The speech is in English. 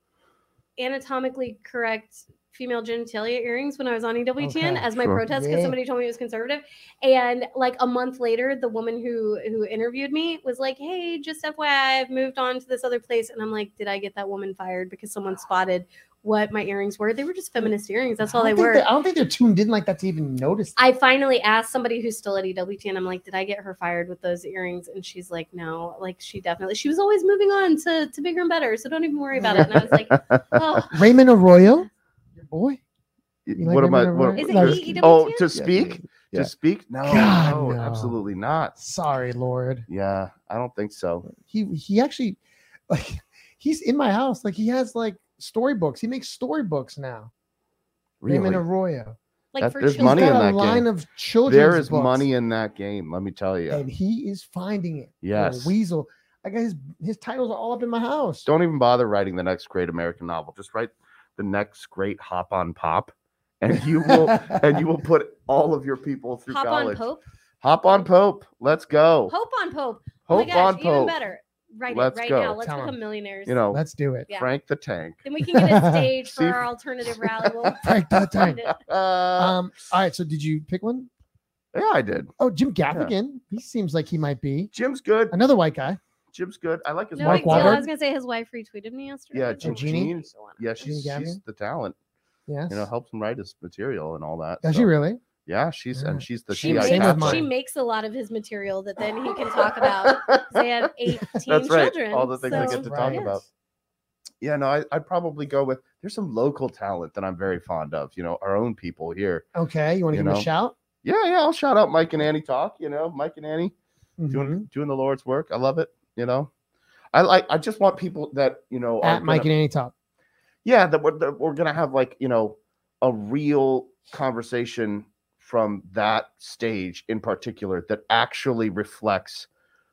anatomically correct female genitalia earrings when I was on E EWTN Okay, as my sure. protest because Yeah. somebody told me it was conservative. And like a month later, the woman who who interviewed me was like, "Hey, just FYI, I've moved on to this other place." And I'm like, "Did I get that woman fired because someone spotted what my earrings were? They were just feminist earrings. That's all I they don't think were." I don't think they're tuned in like that to even notice. I finally asked somebody who's still at E EWTN. I'm like, did I get her fired with those earrings? And she's like, no. Like she definitely, she was always moving on to to bigger and better. So don't even worry about it. And I was like, oh, Raymond Arroyo, your boy. You like what am I? Eminem, What, right? Is it there's- EWTN? oh, to Yeah. speak? Yeah. To speak? No, God, no, no. absolutely not. Sorry, Lord. Yeah, I don't think so. He he actually like he's in my house. Like he has like storybooks. He makes storybooks now. Raymond Really, Arroyo. like That- for there's He's children. got money in a that line game. of children's there is books, money in that game. Let me tell you. and he is finding it. Little Yes. Weasel. I got his his titles are all up in my house. Don't even bother writing the next great American novel. Just write the next great Hop on Pop, and you will and you will put all of your people through Hop on college. Pope. Hop on Pope. Let's go. Hope on Pope. Oh my Hope gosh, on even Pope. better. Right, Let's right go. now. Let's Tell 'em. become millionaires. You know, Let's do it. Yeah. Frank the Tank. Then we can get a stage for See- our alternative rally. We'll Frank the Tank. Uh, Um. All right. So did you pick one? yeah, I did. Oh, Jim Gaffigan. He seems like he might be Jim's good. another white guy. Jim's good. I like his No Mark big deal. I Wahlberg? was gonna say his wife retweeted me yesterday. Yeah, but Jean- don't Jeannie? worry. Go on. Yeah, Gene she's, she's Gavin? the talent. Yes. You know, helps him write his material and all that. Does so- she really? Yeah, she's Yeah. and she's the She Yeah, TI makes, same with captain. mine. she makes a lot of his material that then he can talk about. 'cause They have 18 That's right. children. All the things I so- get to talk Right. about. Yeah, no, I, I'd probably go with there's some local talent that I'm very fond of, you know, our own people here. Okay. You want to You give him know. a shout? Yeah, yeah, I'll shout out Mike and Annie Talk, you know, Mike and Annie Mhm. doing doing the Lord's work. I love it, you know. I like I just want people that, you know, are At gonna- Mike and Annie Top. yeah that we're, that we're gonna have like you know a real conversation from that stage in particular that actually reflects